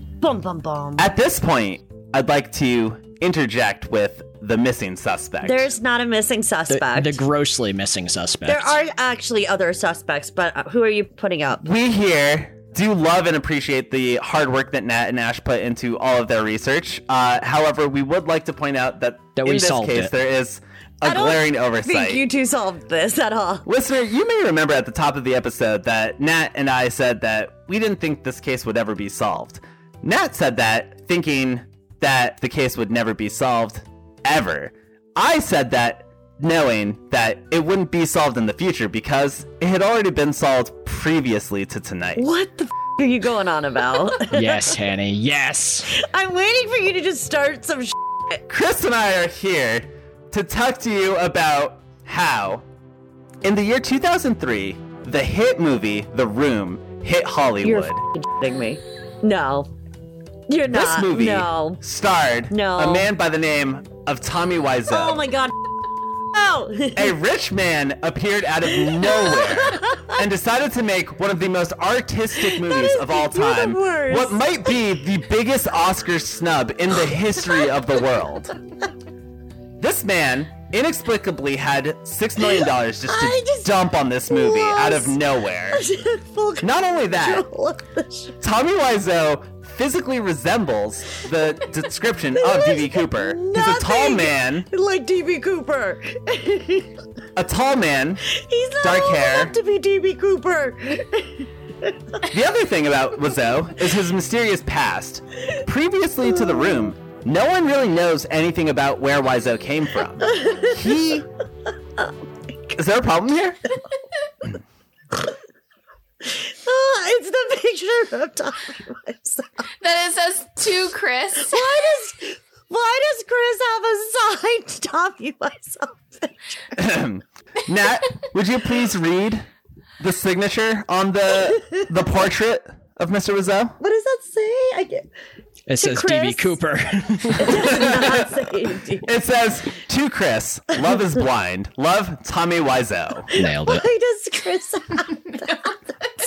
Bum bum bum. At this point, I'd like to interject with the missing suspect. There's not a missing The, suspect. the grossly missing suspect. there are actually other suspects, but uh, who are you putting up? we here do love and appreciate the hard work that Nat and Ash put into all of their research. Uh, however, we would like to point out that, That in we this solved case it. there is I a don't glaring think oversight. you two solved this at all. Listener, you may remember at the top of the episode that Nat and I said that we didn't think this case would ever be solved. Nat said that thinking that the case would never be solved ever. I said that knowing that it wouldn't be solved in the future because it had already been solved previously to tonight. What the f- are you going on about? yes, Hanny. Yes. I'm waiting for you to just start some sh- Chris and I are here to talk to you about how, in the year 2003, the hit movie The Room hit You're Hollywood. kidding me. No. You're This not. movie No. starred No. a man by the name of Tommy Wiseau. Oh my god. No. a rich man appeared out of nowhere and decided to make one of the most artistic movies is- of all you're the time. worst. What might be the biggest Oscar snub in the history of the world. This man inexplicably had six million dollars just I to just dump on this movie out of lost- nowhere. Full Not only that, control of the sh- Tommy Wiseau physically resembles the description of D.B. Cooper. He's a tall Nothing man, like DB Cooper. He's a tall man not Dark old hair. enough to be DB Cooper. The other thing about Wazoo is his mysterious past. Previously to the room, no one really knows anything about where Wazoo came from. He. Is there a problem here? Ah, it's the picture of Dr. Wiseau. Then it says to Chris. Why does why does Chris have a signed Tommy Wiseau? Nat, would you please read the signature on the the portrait of Mr. Wazoo? What does that say? I get It says DB Chris. Cooper. not saying D. It says to Chris, love is blind. Love Tommy Wiseau. Nailed it. Why does Chris have